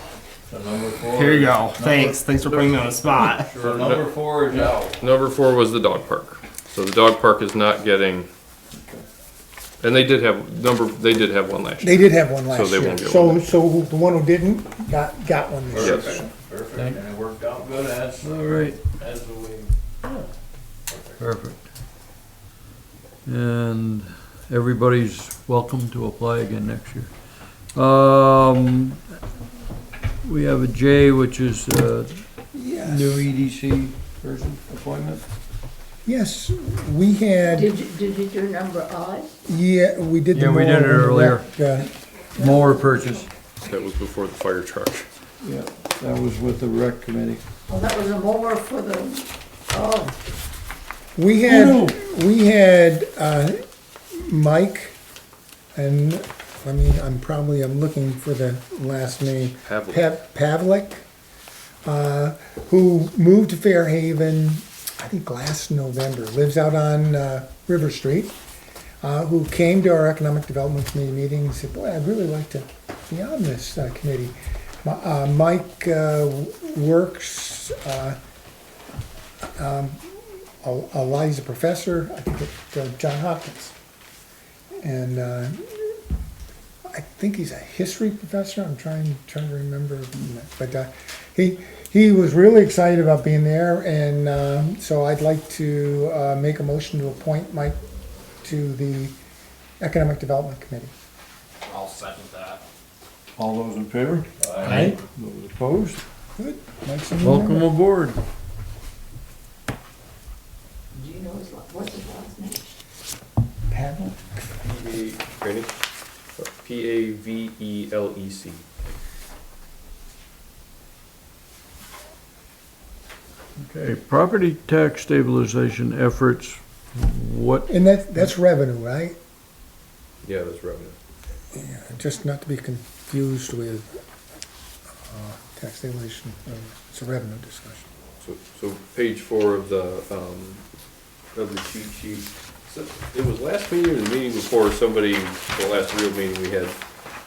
So number four. Here you go. Thanks, thanks for bringing me on the spot. So number four is out. Number four was the dog park. So the dog park is not getting, and they did have, number, they did have one last year. they did have one last they year. won't get So, one. so who- the one who didn't, got, got one this year. Yes. Perfect, and it worked out good as, All right. as the way. Perfect. And everybody's welcome to apply again next year. Um, we have a J, which is uh, a new EDC person appointment. Yes, we had, Did you, did you do number odd? yeah, we did the. Yeah, we did it mower, earlier. Yeah. Mower purchase. That was before the fire truck. Yeah, that was with the rec committee. Well, that was a mower for the, oh, We had, we had, uh, Mike, and, I mean, I'm probably, I'm looking for the last name. Pavlik. Pav- Pavlik, uh, who moved to Fairhaven, I think last November, lives out on, uh, River Street, uh, who came to our Economic Development Committee meeting and said, boy, I'd really like to be on this, uh, committee. Mi- Uh, Mike, uh, works, uh, um, Al- Eliza Professor, I think at uh, John Hopkins. And uh, I think he's a history professor, I'm trying, trying to remember, but uh, he, he was really excited about being there, and um, so I'd like to uh, make a motion to appoint Mike to the Economic Development Committee. I'll second that. All those in favor? Right. Those opposed? Good. Mike's a new Welcome member. aboard. do you know his, la- what's his last name? Pavel. P A V E L E C. Okay, property tax stabilization efforts, what, And that, that's revenue, right? Yeah, that's revenue. Just not to be confused with uh, tax stabilization, uh, it's a revenue discussion. So, so page four of the, um, of the cheat sheet. So It was last meeting or the meeting before, somebody, the last real meeting we had,